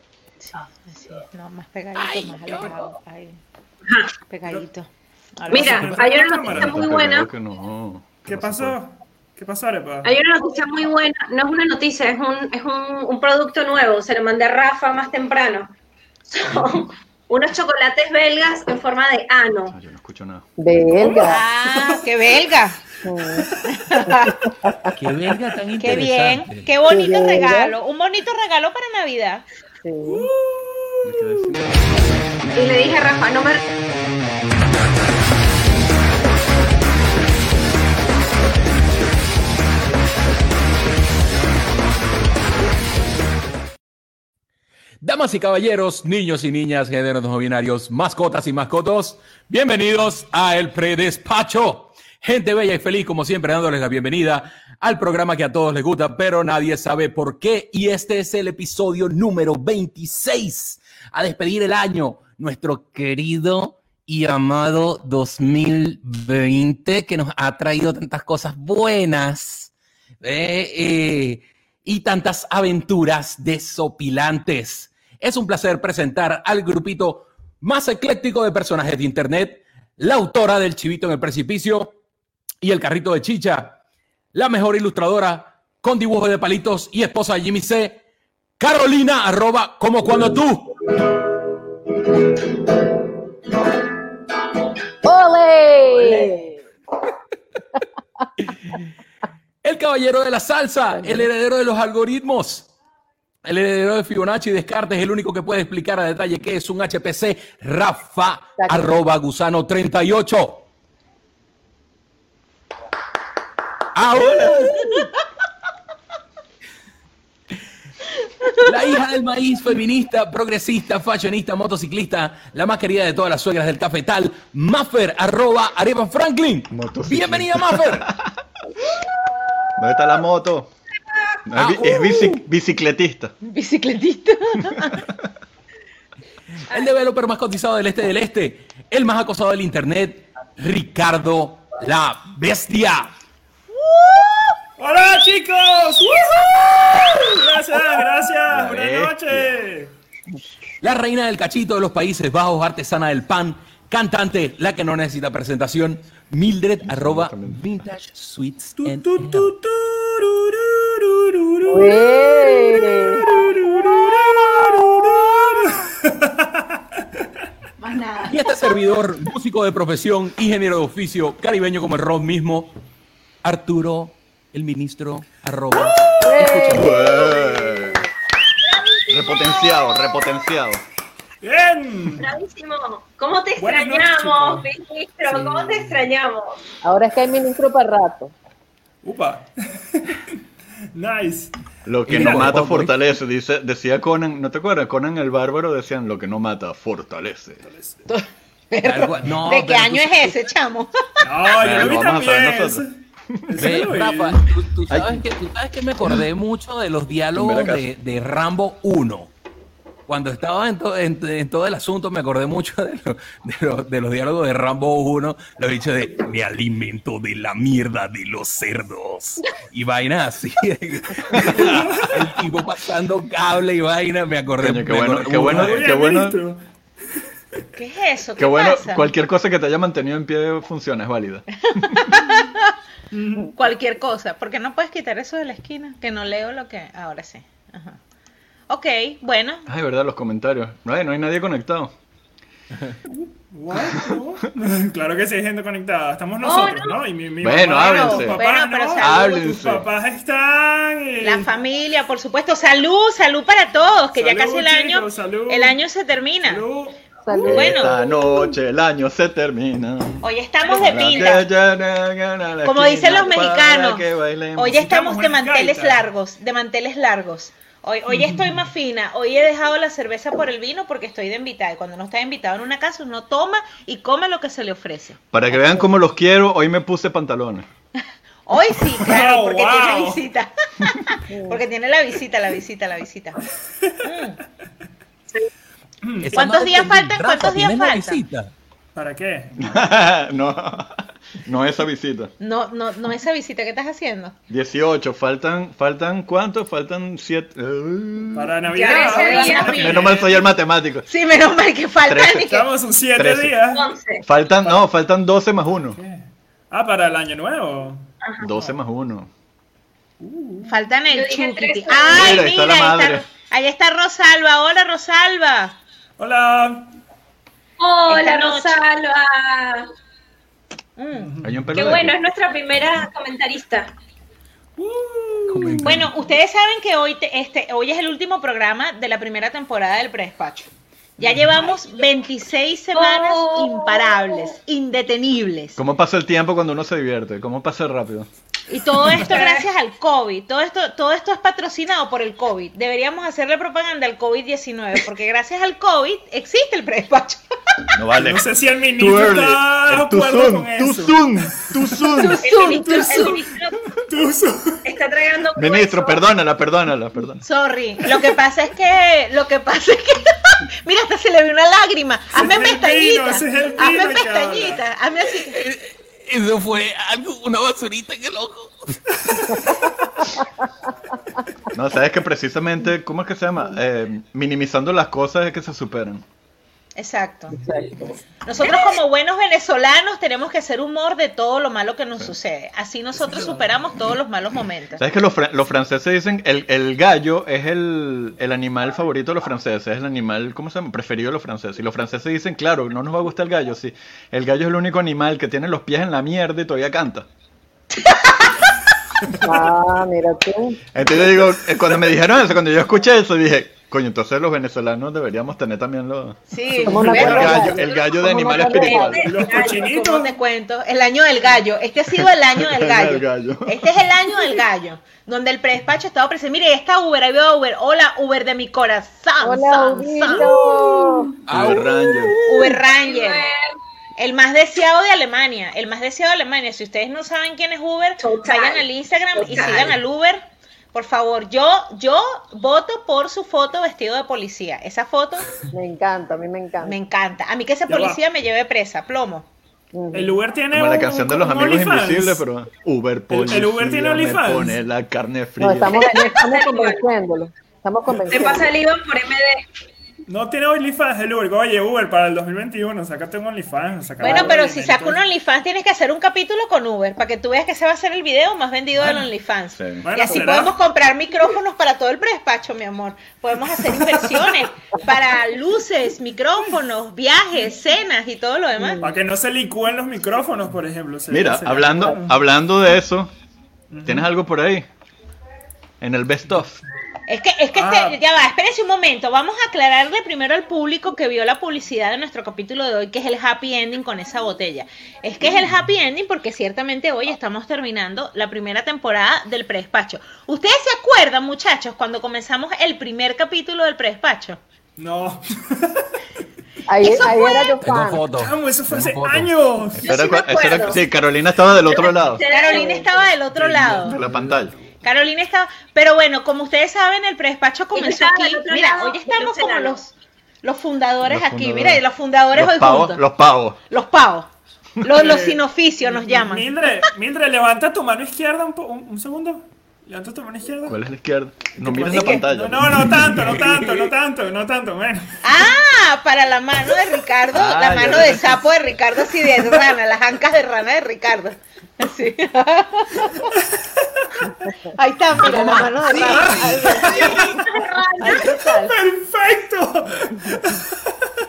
Sí, sí, Ah, no, más pegadito, Ay, más yo. alejado. Ahí. Pegadito. Ahora Mira, vamos a- hay una noticia Pero muy te buena. creo que no. que ¿Qué no se puede. pasó? ¿Qué pasó, Arepa? Hay una noticia muy buena. No es una noticia, es un, es un, un producto nuevo. Se lo mandé a Rafa más temprano. Son unos chocolates belgas en forma de ano. Ah, yo no escucho nada. Belga. Ah, qué belga. Qué verga tan Qué interesante. bien. Qué bonito belga. regalo. Un bonito regalo para Navidad. Sí. Me quedé sin- Y le dije a Rafa, no me... Damas y caballeros, niños y niñas, géneros no binarios, mascotas y mascotos, bienvenidos a El Predespacho. Gente bella y feliz, como siempre, dándoles la bienvenida al programa que a todos les gusta, pero nadie sabe por qué. Y este es el episodio número 26, a despedir el año, nuestro querido y amado 2020, que nos ha traído tantas cosas buenas. eh, eh, y tantas aventuras desopilantes. Es un placer presentar al grupito más ecléctico de personajes de Internet, la autora del Chivito en el Precipicio y el Carrito de Chicha, la mejor ilustradora con dibujo de palitos y esposa de Jimmy C, Carolina, arroba como cuando tú. ¡Ole! El caballero de la salsa, el heredero de los algoritmos, el heredero de Fibonacci y Descartes, el único que puede explicar a detalle qué es un HPC, Rafa, arroba gusano 38. Ahora. La hija del maíz, feminista, progresista, fashionista, motociclista, la más querida de todas las suegras del cafetal, Maffer, arroba Arepa Franklin. Motociclista. Bienvenida, Maffer. ¿Dónde está la moto? No, es, Ah, bi- es uh. bici- bicicletista. Bicicletista. El developer más cotizado del este del este, el más acosado del internet, Ricardo la Bestia. ¡Hola, chicos! ¡Woohoo! Gracias, gracias. bestia. Buenas noches. La reina del cachito de los Países Bajos, artesana del pan, cantante, la que no necesita presentación, Mildred arroba Vintage Sweets. and Tu, tu, tu, ru, ru, ru, ru, ru, ¡Ole! ru, ru, ru, ru, ru, ru. Más nada. Y este servidor, músico de profesión, ingeniero de oficio, caribeño como el Rob mismo, Arturo, el ministro, arroba. Ué. Repotenciado, repotenciado. Bien. Bravísimo. ¿Cómo te Buenas noches, extrañamos, chicos. ministro? ¿Cómo te extrañamos? Ahora es que hay ministro para rato. Upa. Nice. Lo que Y no mira, mata por- fortalece, dice, decía Conan, ¿no te acuerdas? Conan el bárbaro decían lo que no mata fortalece. Algo- no, ¿De qué pero tú- año es ese, chamo? No, yo lo vi Bueno, vamos a también. saber Ese- ese Ve, lo vi. Rafa, tú, tú Ay. sabes que, tú sabes que me acordé mucho de los diálogos Mira acá. de, de Rambo 1. Cuando estaba en, to- en- en todo el asunto, me acordé mucho de, lo- de lo- de los diálogos de Rambo 1. Lo dicho de me alimento de la mierda de los cerdos y vainas así. el tipo pasando cable y vaina. Me acordé. Coño, qué me bueno, acordé qué mucho. bueno, Oye, qué bueno, ministro. ¿Qué es eso? ¿Qué, qué bueno. pasa? Cualquier cosa que te haya mantenido en pie funciona, es válida. Cualquier cosa. Porque no puedes quitar eso de la esquina. Que no leo lo que. Ahora sí. Ajá. Ok, bueno. Ay, verdad, los comentarios. Ay, no hay nadie conectado. What? No. Claro que sí hay gente conectada. Estamos nosotros, Oh, no. ¿no? Y mi, mi Bueno, mamá, háblense. tus Bueno, papás, pero ¿no? saludos. Tus papás están. y- La familia, por supuesto. Salud, salud para todos. Que ya Salud, casi el chicos, año. salud. El año se termina. Salud. Salud. Bueno. Esta noche el año se termina. Hoy estamos de pinta. Como dicen los mexicanos, hoy estamos de Necesitamos manteles gaita. largos, de manteles largos. Hoy, hoy estoy más fina, hoy he dejado la cerveza por el vino porque estoy de invitada. Y cuando no está invitado en una casa, uno toma y come lo que se le ofrece. Para que vean cómo los quiero, hoy me puse pantalones. Hoy sí, claro, Oh, porque wow. tiene visita. porque tiene la visita, la visita, la visita. Mm. Esa ¿Cuántos madre días también, faltan? Rafa, ¿Cuántos días ¿tienes la faltan? visita? ¿Para qué? no. No esa visita. No, no, no esa visita que estás haciendo. 18, faltan, faltan cuántos? Faltan 7. Para Ya, Navidad. ese día, ahora- mira. Menos mal soy el matemático. Sí, menos mal que faltan Trece. y que- Estamos en 7 Trece. días. Entonces, Faltan, no, faltan 12 más 1. Ah, para el año nuevo. 12 más 1. faltan Yo el dije chuquiti. trece. Ay, Mira, mira, ahí está la ahí, madre. está, ahí está Rosalba. Hola, Rosalba. Hola. hola Esta noche. Rosalba. Mm. Hay un pelo Qué de- bueno, es nuestra primera comentarista. Comenta. Bueno, ustedes saben que hoy, te- este, hoy es el último programa de la primera temporada del predespacho. Ya llevamos 26 semanas Oh. imparables, indetenibles. ¿Cómo pasa el tiempo cuando uno se divierte? ¿Cómo pasa rápido? Y todo esto gracias al COVID. Todo esto, todo esto es patrocinado por el COVID. Deberíamos hacerle propaganda al COVID-19, porque gracias al COVID existe el predespacho. No vale. No sé si el Too ministro early. está de Es too acuerdo soon. con Too eso. soon. Too soon. El ministro, el ministro está tragando. hueso. Ministro, perdónala, perdónala, perdónala. Sorry. Lo que pasa es que. Lo que pasa es que. Mira, hasta se le vio una lágrima. Hazme Ese es el vino, pestañita. ese es el Hazme vino que pestañita. Hazme así. Eso fue algo, una basurita en el ojo. No, sabes que precisamente, ¿cómo es que se llama? Eh, minimizando las cosas es que se superan. Exacto. Nosotros como buenos venezolanos tenemos que hacer humor de todo lo malo que nos sucede. Así nosotros superamos todos los malos momentos. ¿Sabes que los, fran- los franceses dicen el, el gallo es el, el animal favorito de los franceses? Es el animal, ¿cómo se llama? Preferido de los franceses. Y los franceses dicen, claro, no nos va a gustar el gallo. Sí, el gallo es el único animal que tiene los pies en la mierda y todavía canta. Ah, mira tú. Entonces yo digo, eh, cuando me dijeron eso, cuando yo escuché eso, dije, coño, entonces los venezolanos deberíamos tener también los... Sí, Somos una El ¿ves? Bueno, cosa- gallo, el gallo de ¿cómo no animal te espiritual. Este Los año, ¿Cómo cochinitos. te cuento? El año del gallo. Este ha sido el año del El año gallo. del gallo. Este es el año del gallo. Donde el predespacho estaba presente. Mire, está Uber, ahí veo Uber. Hola, Uber de mi corazón. Hola, san, san. Huguito. Uber Ranger. Uber Ranger. El más deseado de Alemania. El más deseado de Alemania. Si ustedes no saben quién es Uber, Total. vayan al Instagram y Total. sigan al Uber. Por favor, yo, yo voto por su foto vestido de policía. Esa foto Me encanta, a mí me encanta. me encanta. A mí que ese Ya va. policía me lleve presa, plomo. Ujú. El Uber tiene Como la un- canción de un- los un amigos OnlyFans. invisibles, pero Uber policía, Uber tiene me OnlyFans. pone la carne fría. No, estamos, no estamos convenciéndolo. Estamos Te pasa convenciéndolo. el IVA por MD. No tiene OnlyFans el Uber. Oye, Uber, para el 2021, sácate un OnlyFans. saca Bueno, algo pero de si dinerito. saco un OnlyFans, tienes que hacer un capítulo con Uber para que tú veas que se va a hacer el video más vendido del OnlyFans. sí. y Bueno, así será. podemos comprar micrófonos para todo el predespacho, mi amor. Podemos hacer inversiones para luces, micrófonos, viajes, cenas y todo lo demás. Para que no se licúen los micrófonos, por ejemplo. Se- Mira, se- hablando, hablando de eso, ¿tienes algo por ahí? En el best of. Es que, es que Ah. este- ya va, espérense un momento. Vamos a aclararle primero al público que vio la publicidad de nuestro capítulo de hoy, que es el happy ending con esa botella. Es que es el happy ending porque ciertamente hoy estamos terminando la primera temporada del predespacho. ¿Ustedes se acuerdan, muchachos, cuando comenzamos el primer capítulo del predespacho? No. Ahí, Eso ahí fue- era yo Tengo fan. fotos. Chamo, eso fue hace Tengo fotos. años. Eso sí era me cu- eso era- acuerdo. sí, Carolina estaba del otro lado, Carolina estaba del otro lado. de la pantalla. Carolina estaba. Pero bueno, como ustedes saben, el predespacho comenzó estaba del aquí. otro Mira, lado, hoy estamos del como otro lado. los, los fundadores Los aquí. fundadores. Mira, y los fundadores los hoy pavos, juntos. los pavos. Los pavos. Los, los Eh, sin oficio nos llaman. Mildred, Mildred, levanta tu mano izquierda un, po- un, un segundo. Levanta tu mano izquierda. ¿Cuál es la izquierda? No mires Así la que- pantalla. No, no, no tanto, no tanto, no tanto, no tanto. Bueno, Ah, para la mano de Ricardo, Ah, la ya mano lo de entendí. sapo de Ricardo, así de rana, las ancas de rana de Ricardo. Así. Ahí está, mira, la mano de rana. Ahí está. perfecto.